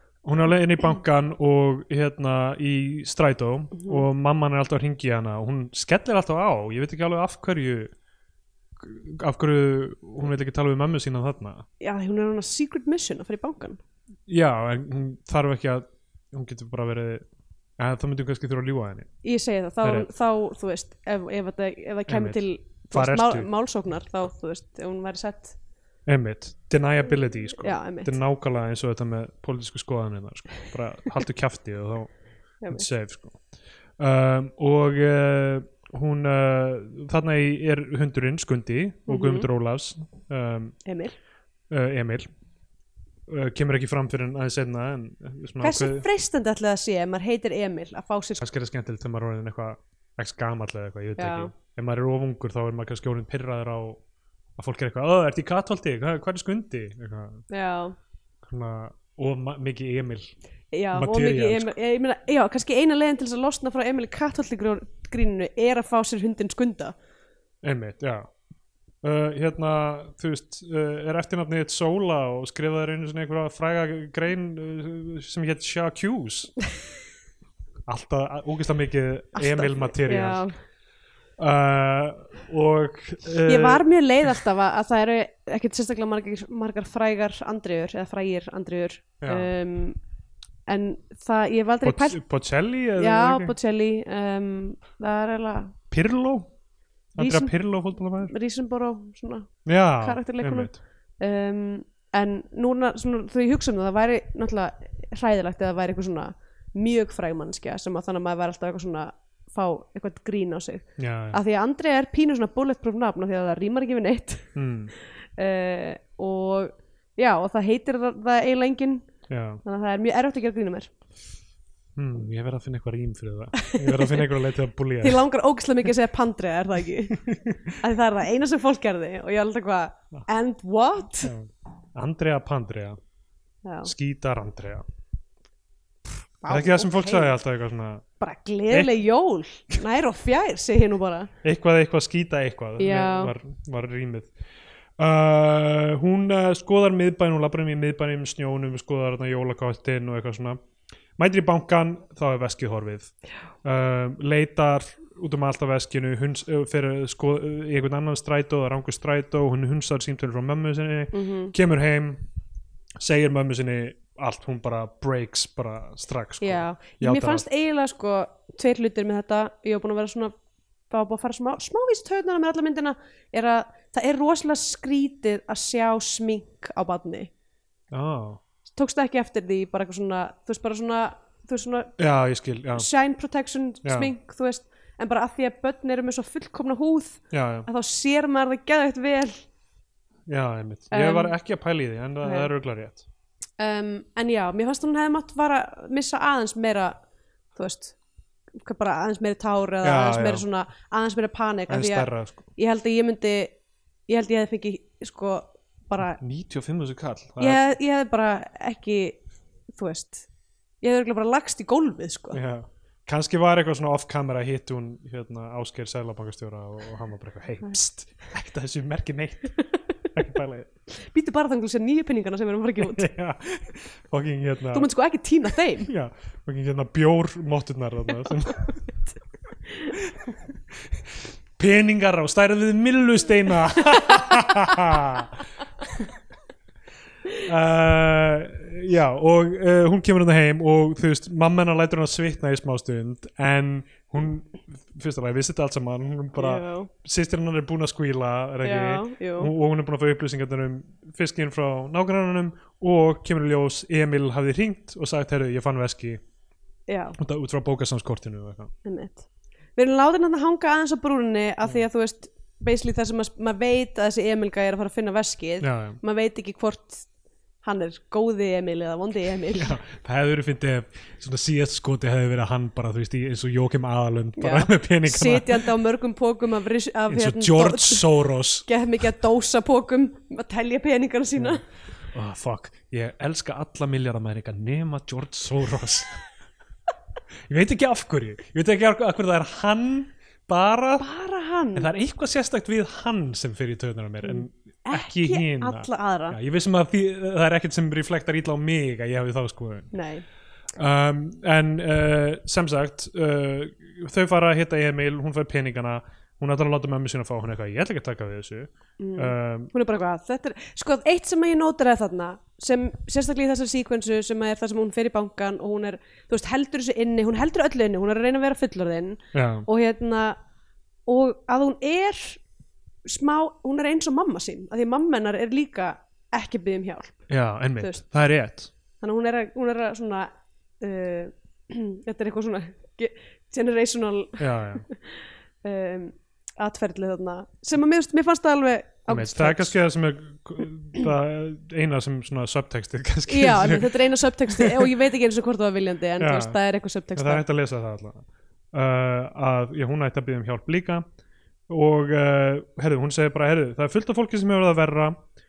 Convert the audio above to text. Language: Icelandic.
hún er að leiðin í bankan og hérna í strætó Mhm. og mamman er alltaf að ringi hana og hún skellir alltaf á, ég veit ekki alveg af hverju af hverju hún vil ekki tala við mömmu sína þarna. Já, hún er já, en hún þarf ekki að hún getur bara verið að það myndi hún kannski þurfa að ljúga henni. Ég segi það, þá, er- þá þú veist, ef, ef, ef, ef það kemur til veist, mál, málsóknar þá, þú veist, ef hún væri sett einmitt, deniability sko. já, þetta er nákvæmlega eins og þetta með pólitísku skoðanina sko. bara haltu kjafti og þá safe sko. um, og uh, hún uh, þarna er hundurinn Skundi og Mhm. Guðmundur Ólafs um, Emil. uh, Emil kemur ekki fram fyrir aðeins einna en uh, svona Hversu ákveðið- freistandi ætli það sé ef maður heitir Emil að fá sér kannski er það skemmtilegt þegar maður er orðin eitthvað ekki gamall eða eitthvað, ég veit Já. ekki. Ef maður er ofungur þá er maður kannski orðin pyrraður á að fólk er eitthvað, öð, ert í katvaldi hvað, er skundi? Og mikið Emil já, og mikið Emil ég, ég meina, Já, kannski eina leiðin til þess að losna frá Emil í kattholtigríninu er að fá sér hundin skunda. Einmitt, já uh, hérna, þú veist uh, er eftirnafnið eitt Sóla og skrifaði einu svona einhverja fræga grein uh, sem hétt Shaqus alltaf, ógeðslega mikið Emil uh, og Ég var mjög leið alltaf að, að það eru ekkert sérstaklega margar, margar frægar andriður eða frægir andriður um, en það, ég hef aldrei Bocelli Já? Bocelli um, það er eiginlega Pirlo Andrea Pirlo fótbollamæður Rísenboró svona einmitt. um, en núna svona, ég hugsa um það, það væri náttúrulega hræðilegt eða það væri eitthvað svona mjög fræg mannskja sem að þannig að maður væri alltaf eitthvað svona fá eitthvað grín á sig. Já, já. af því að Andrei er pínu svona bulletproof nafn af því að það rýmar ekki við neitt. Mm, uh, og já og það heitir það, eiginlega enginn. Þannig að það er mjög erfitt að gera grína mér Mm, ég verð að finna eitthvað rým fyrir það. Ég verð að finna eitthvað leið til að búlja því langar ógislega mikið að segja Pandrea er það ekki? Það er það eina sem fólk gerði og ég er alltaf hvað and what? Andrea Pandrea, já, skítar Andrea. Það er ekki það sem fólk sagði alltaf eitthvað svona? Bara gleðileg jól nær og fjær, segi nú bara. Eitthvað eitthvað skýta eitthvað var, var rýmið uh, hún uh, skoðar miðbæn hún labbar um í miðbænum snjónum skoðar mætir í bankan, þá er veskið horfið uh, leitar út um allt af veskinu huns, uh, fyrir sko, uh, í einhvern annan strætó það rangur strætó, hún hunsar símtölu frá mömmu sinni, mm kemur heim segir mömmu sinni allt, hún bara breaks bara strax sko. Já, Játar mér fannst eiginlega sko tveir hlutir með þetta, ég var búin að vera svona var búin að fara smá, smávís töðnana með alla myndina er að það er rosalega skrítið að sjá smink á badni ah. Tókstu ekki eftir því bara eitthvað svona þú veist bara svona, þú veist svona já, ég skil, já, shine protection Já. smink þú veist, en bara að því að börn eru með svo fullkomna húð já, já, að þá sér maður það geðvægt vel já einmitt. ég Um, var ekki að pæla í því en það, nei. það er auðvitað rétt um, en já, mér fannst hún hefði mátt vara missa aðeins meira þú veist hvað bara aðeins meira tár eða Já, aðeins já. meira svona aðeins meira panik af en því að stærra sko. ég held að ég myndi ég held ég hefði fengið sko bara 95 þessu kall það ég, ég hefði bara ekki þú veist ég örugglega bara lagst í gólfið sko. Já. kannski var eitthvað svona off-camera hitt hún hérna, Ásgeir Sælabankastjóra og, og hann var bara eitthvað, hei, pst, ekkert að þessu merki neitt. Ekki í býtu bara þannig að sé nýju pinningana sem erum að gefa út. Já, fucking hérna þú myndi sko ekki týna þeim. Já, fucking hérna bjór mótturnar þarna sem peningar á stærð við millusteina uh, já, og uh, hún kemur hann heim og þú veist, mamma hennar lætur hann að svitna í smá stund en hún, fyrst af lagi, vissi þetta allt saman hún bara, sýstir hennar er búin að skvíla og, og hún er búin að fá upplýsingarnar um fiskinn frá nágrannanum og kemur í ljós, Emil hafði hringt og sagt, herru, ég fann veski. Já, út út frá bókasamskortinu og Við erum látið hann að hanga aðeins á brúninni af því að þú veist, basically það sem að- maður veit að þessi Emilga er að fara að finna veskið. Já, já. maður veit ekki hvort hann er góði Emil eða vondi Emil. Já, það hefði verið fyndið svona síðast skoti hefði verið hann bara, þú veist, í, eins og Jókim Aðalund bara með peningana sitjandi á mörgum pókum af, af eins og George Soros. Gett mikið að dósa pókum að telja peningana sína. Oh, fuck, ég elska alla miljardamæringa nema George Soros. Ég veit ekki af hverju. Ég veit ekki af hverju það er hann bara, bara hann, en það er eitthvað sérstakt við hann sem fyrir töðunar mér en ekki, ekki hina. alla aðra. Já, ég vissum að því, það er ekkert sem reflektar ítla á mig að ég hafi þá sko um, en uh, sem sagt uh, þau fara að hitta Emil hún fær peningana hún ætlar að láta mömmu sína fá hún eitthvað, ég ætla ekki að taka við þessu. Um, hún er bara eitthvað þetta er, sko, eitt sem að ég nótar eða þarna sem sérstaklega í þessar síkvensu sem er það sem hún fer í bankan og hún er, þú veist, heldur þessu inni hún heldur öllu inni, hún er að reyna að vera fullorðinn og hérna og að hún er smá, hún er eins og mamma sín að því að mamma hennar er líka ekki að byggja um hjálp já, einmitt, það er rétt. Þannig að hún er að, hún er að svona uh, þetta er eitthvað svona ge- generational já, já. um, atferðli þarna sem að mér, mér fannst það alveg Einmitt, það er kannski það sem er það eina sem svona subtextið kannski. Já, en þetta er eina subtexti og ég veit ekki eins og hvort það var viljandi en Já. veist, það er eitthvað En subtext það er hægt að lesa það allavega. Uh, að já, hún ætti að byggja um hjálp líka. Og uh, herðu, hún segir bara herðu, það er fullt af fólki sem hefur það verra